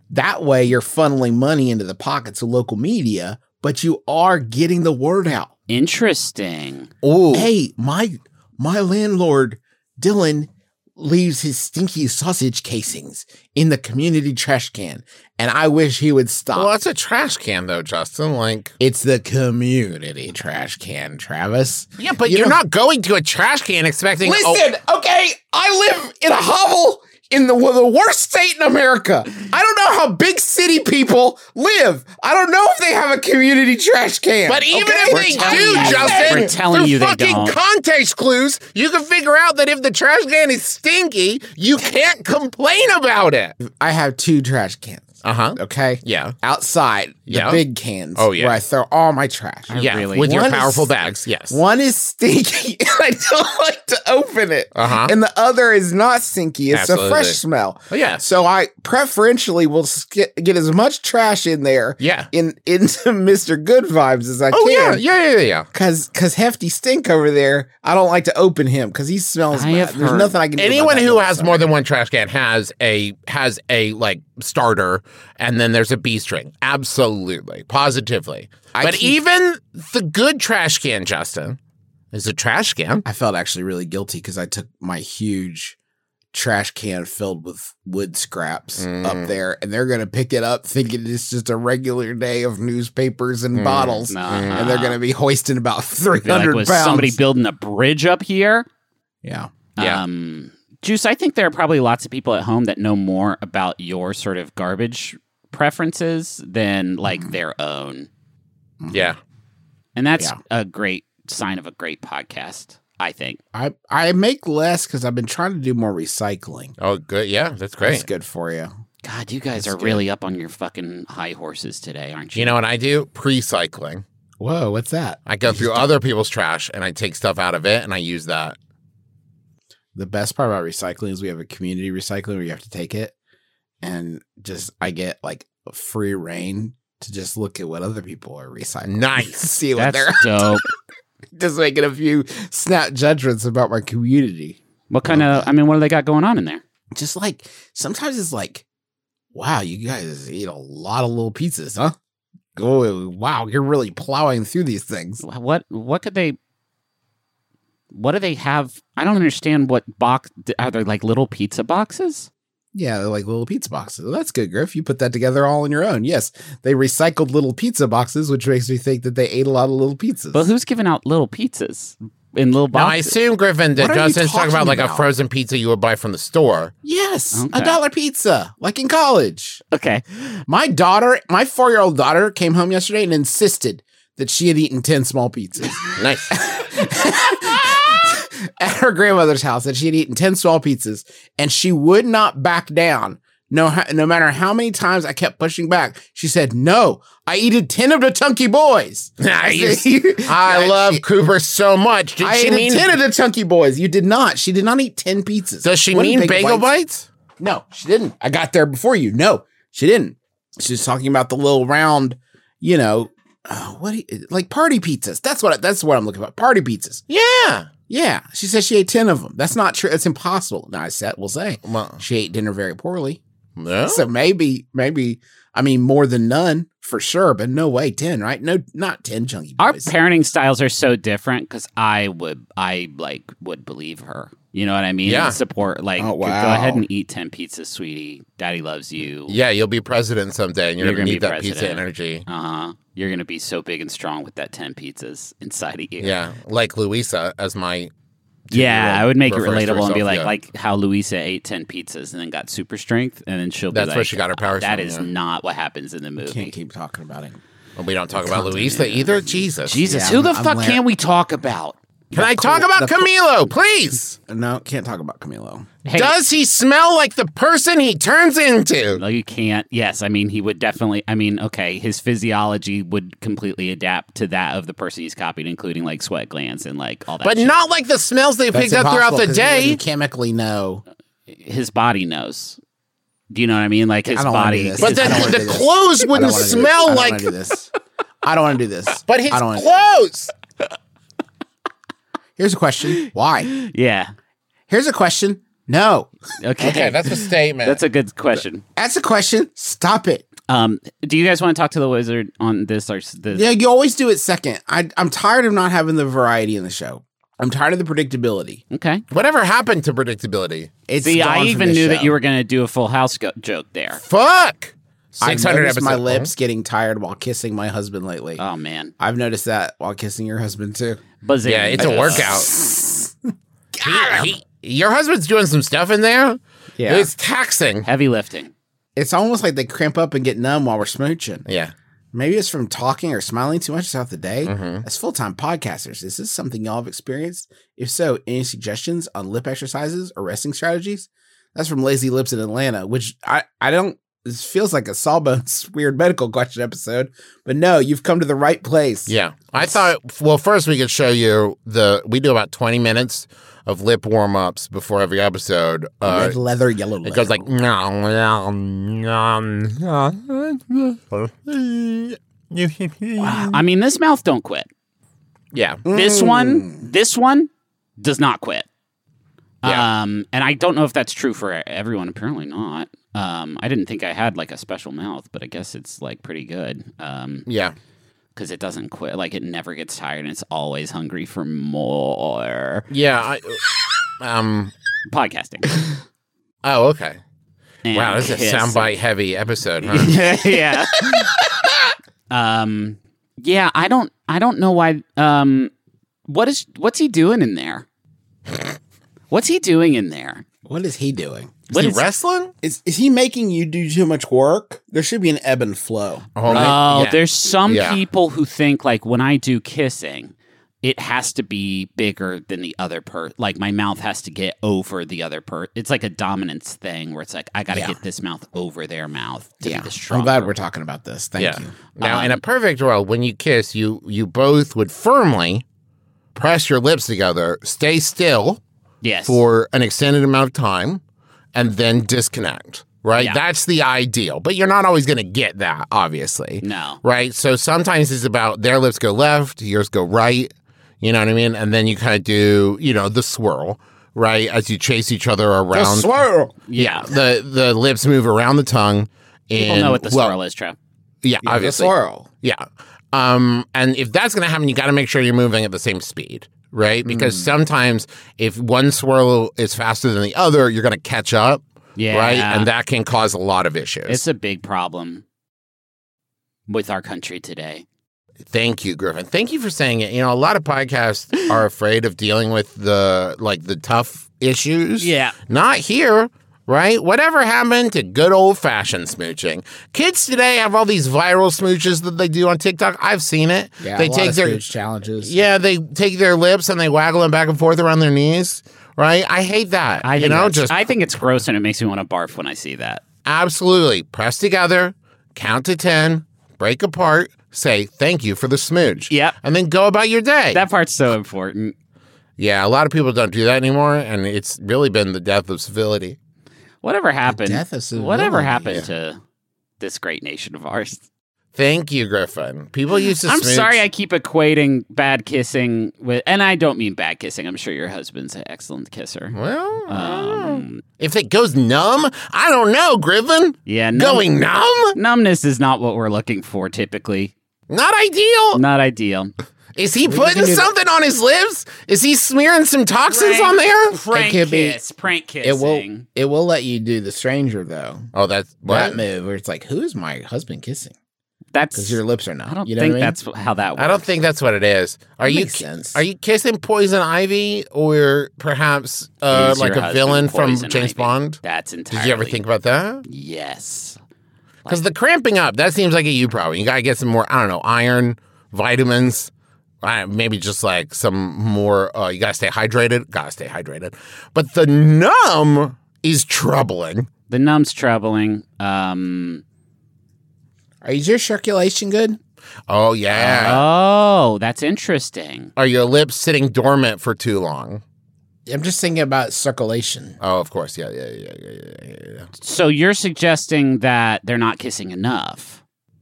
That way you're funneling money into the pockets of local media, but you are getting the word out. Interesting. Ooh, Hey, my my landlord, Dylan, leaves his stinky sausage casings in the community trash can, and I wish he would stop. well, that's a trash can though, Justin. Like, It's the community trash can, Travis. yeah, but You you are know- not going to a trash can expecting. oh, Listen, okay, I live in a hovel in the, the worst state in America. I don't know how big city people live. I don't know if they have a community trash can. But even okay? if We're they telling do, you they Justin, don't. We're telling through you they fucking don't. context clues, you can figure out that if the trash can is stinky, you can't complain about it. I have two trash cans, Uh huh. okay? Yeah. Outside, Yeah. the big cans Oh, yeah. where I throw all my trash. I Yeah. really- with your One is- powerful bags. Yes. One is stinky and I don't like to open it. Uh-huh. And the other is not stinky. It's Absolutely. a fresh smell. Oh, yeah. So I preferentially will sk- get as much trash in there Yeah. in into Mr. Good Vibes as I Oh yeah. can. Yeah. Yeah. Yeah. Cause, cause hefty stink over there. I don't like to open him because he smells. I bad. have There's heard- nothing I can. do about Anyone that who noise, has sorry. more than one trash can has a has a like starter, and then there's a B string. Absolutely, positively. I but keep- even the good trash can, Justin, is a trash can. I felt actually really guilty because I took my huge trash can filled with wood scraps up there, and they're gonna pick it up thinking it's just a regular day of newspapers and bottles, and they're gonna be hoisting about three Be like, hundred was pounds. somebody building a bridge up here? yeah, Yeah. Um, Juice, I think there are probably lots of people at home that know more about your sort of garbage preferences than like Mm-hmm. their own. Yeah. And that's Yeah. a great sign of a great podcast, I think. I I make less because I've been trying to do more recycling. Oh, good. Yeah, that's great. That's good for you. God, you guys are really up on your fucking high horses today, aren't you? You know what I do? Pre-cycling. Whoa, what's that? I go through other people's trash and I take stuff out of it and I use that. The best part about recycling is we have a community recycling where you have to take it and just I get like free reign to just look at what other people are recycling. Nice. See what that's they're dope. just making a few snap judgments about my community. What kind of? I mean, what do they got going on in there? Just like sometimes it's like, wow, you guys eat a lot of little pizzas, huh? Oh wow, you're really plowing through these things. Wh- What what could they? What do they have? I don't understand. What box are they? Like little pizza boxes? Yeah, they're like little pizza boxes. Well, that's good, Griff. You put that together all on your own. Yes, they recycled little pizza boxes, which makes me think that they ate a lot of little pizzas. But who's giving out little pizzas in little Now I boxes? assume Griffin that What are you Justin's talking about talking like a about? frozen pizza you would buy from the store. yes, Okay. a dollar pizza, like in college. okay, My daughter, my four year old daughter, came home yesterday and insisted that she had eaten 10 small pizzas Nice. at her grandmother's house, that she had eaten 10 small pizzas, and she would not back down. No, ho- no matter how many times I kept pushing back, she said, No, I eated 10 of the chunky boys. nice. I love Cooper so much. Did I she ate mean? 10 of the chunky boys. You did not. She did not eat 10 pizzas. Does she One mean bagel bites? No, she didn't. I got there before you. No, she didn't. She's talking about the little round, you know, uh, what do you- like party pizzas. That's what that's what I'm looking for. Party pizzas. Yeah. Yeah, she says she ate 10 of them. That's not true. It's impossible. Now I said will say Well, she ate dinner very poorly. no. So maybe maybe I mean more than none for sure, but no way 10, right? No not 10 chunky our boys. parenting styles are so different because I would I like would believe her. You know what I mean? Yeah. And Support like Oh, go wow. ahead and eat ten pizzas, sweetie. Daddy loves you. Yeah, you'll be president someday, and you're, You're gonna, gonna need be that pizza president. energy. Uh huh. You're gonna be so big and strong with that ten pizzas inside of you. Yeah, like Louisa as my Yeah, two-year-old I would make it refers to relatable and be herself, like, yeah. like how Louisa ate ten pizzas and then got super strength, and then she'll That's be where like, she got her powers That from, is yeah." not what happens in the Can't movie. keep talking about it. we don't talk about Louisa either. Jesus. Jesus, Yeah, who I'm- the I'm fuck aware. can we talk about? Can I talk about Camilo, please? No, can't talk about Camilo. Hey, Does he smell like the person he turns into? no, you can't. Yes, I mean he would definitely. I mean, okay, his physiology would completely adapt to that of the person he's copied, including like sweat glands and like all that. But shit. not like the smells they picked up throughout the 'cause you day. wouldn't chemically know. his body knows. Do you know what I mean? Like his I don't wanna body. do this. But his then I don't wanna the do this. clothes I don't wouldn't wanna do this. smell I don't like. wanna do this. I don't want to do this. But his I don't wanna- clothes. Here's a question. Why? yeah. Here's a question. No. Okay. Okay, that's, that's a statement. a good question. That's a question. Stop it. Um, do you guys want to talk to the wizard on this or s- this? Yeah, you always do it second. I, I'm tired of not having the variety in the show. I'm tired of the predictability. Okay. Whatever happened to predictability? It's See, gone I from even this knew show. that you were going to do a Full House go- joke there. Fuck. I've Six hundred noticed episodes. my Uh, lips getting tired while kissing my husband lately. Oh man, I've noticed that while kissing your husband too. buzzing. Yeah, it's a workout. He- he- your husband's doing some stuff in there. Yeah. It's taxing. Heavy lifting. It's almost like they cramp up and get numb while we're smooching. Yeah. Maybe it's from talking or smiling too much throughout the day. Mm-hmm. As full time podcasters, is this something y'all have experienced? If so, any suggestions on lip exercises or resting strategies? That's from Lazy Lips in Atlanta, which I, I don't, this feels like a sawbones weird medical question episode, but no, you've come to the right place. Yeah. I thought, well, first we could show you the, we do about 20 minutes of lip warm ups before every episode. Uh, Red leather, yellow leather. it goes like, nom, nom, nom, nom. Ah, I mean, this mouth don't quit. yeah. This one, this one does not quit. Uh. Um, and I don't know if that's true for everyone. Apparently not. Um, I didn't think I had like a special mouth, but I guess it's like pretty good. Um, Yeah. because it doesn't quit. Like it never gets tired, and it's always hungry for more Yeah. I, um, podcasting. oh, okay. And Wow. This is a kiss. soundbite heavy episode, huh? yeah. um. Yeah. I don't. I don't know why. Um. What is? What's he doing in there? What's he doing in there? what is he doing? Is What he is- wrestling? Is, is he making you do too much work? There should be an ebb and flow. Oh, Oh, yeah. there's some Yeah. people who think like when I do kissing, it has to be bigger than the other per like my mouth has to get over the other per it's like a dominance thing where it's like i gotta get this mouth over their mouth to be the I'm strong glad we're talking about this. Thank yeah. you. Um, Now, in a perfect world, when you kiss, you you both would firmly press your lips together, stay still yes for an extended amount of time, and then disconnect. Right? Yeah. That's the ideal. But you're not always going to get that, obviously. no Right? So sometimes it's about their lips go left, yours go right. You know what I mean? And then you kind of do, you know, the swirl, right? As you chase each other around. Swirl. yeah. The the lips move around the tongue. And, people know what the well, swirl is trap Yeah, Yeah, the obviously. swirl. Yeah. Um, and if that's going to happen, you got to make sure you're moving at the same speed, right? Because Mm. sometimes if one swirl is faster than the other, you're going to catch up, yeah right? And that can cause a lot of issues. it's a big problem with our country today Thank you, Griffin. Thank you for saying it. You know, a lot of podcasts are afraid of dealing with the like the tough issues. Yeah. Not here, right? Whatever happened to good old fashioned smooching? Kids today have all these viral smooches that they do on TikTok. I've seen it. Yeah, they a lot take of their huge challenges. Yeah, they take their lips and they waggle them back and forth around their knees. Right? I hate that. i you think know, that's- just i think it's gross and it makes me want to barf when i see that absolutely press together, count to ten, break apart, say thank you for the smooch. Yep. And then go about your day. that part's so important yeah, a lot of people don't do that anymore, and it's really been the death of civility. whatever happened death of civility, whatever happened to this great nation of ours Thank you, Griffin. People used to I'm smooch- sorry I keep equating bad kissing with, and I don't mean bad kissing. I'm sure your husband's an excellent Mm-hmm. kisser. well, I don't know. Um, if it goes numb, I don't know, Griffin. yeah, numb- Going numb? numbness is not what we're looking for typically. Not ideal. Not ideal. Is he putting something on his lips? Is he smearing some toxins on there? Prank could be- kiss, prank kissing. It will it will let you do the stranger though. Oh, that's what? That move where it's like, who is my husband kissing? Because that's. your lips are not. I don't you know think what I mean? that's how that works. I don't think that's what it is. Are you makes ki- sense. are you kissing poison ivy or perhaps uh, Is your like a husband villain from Poison James Ivy? Bond? That's entirely. Did you ever think about that? Yes. Because the cramping up that seems like a you problem. You gotta get some more. I don't know, iron, vitamins. I- Maybe just like some more. Uh, you gotta stay hydrated. Gotta stay hydrated. But the numb is troubling. The numb's troubling. Um, Are is your circulation good? Oh yeah. oh, that's interesting. Are your lips sitting dormant for too long? I'm just thinking about circulation. Oh, of course. Yeah, yeah, yeah, yeah, yeah, yeah, yeah. So you're suggesting that they're not kissing enough.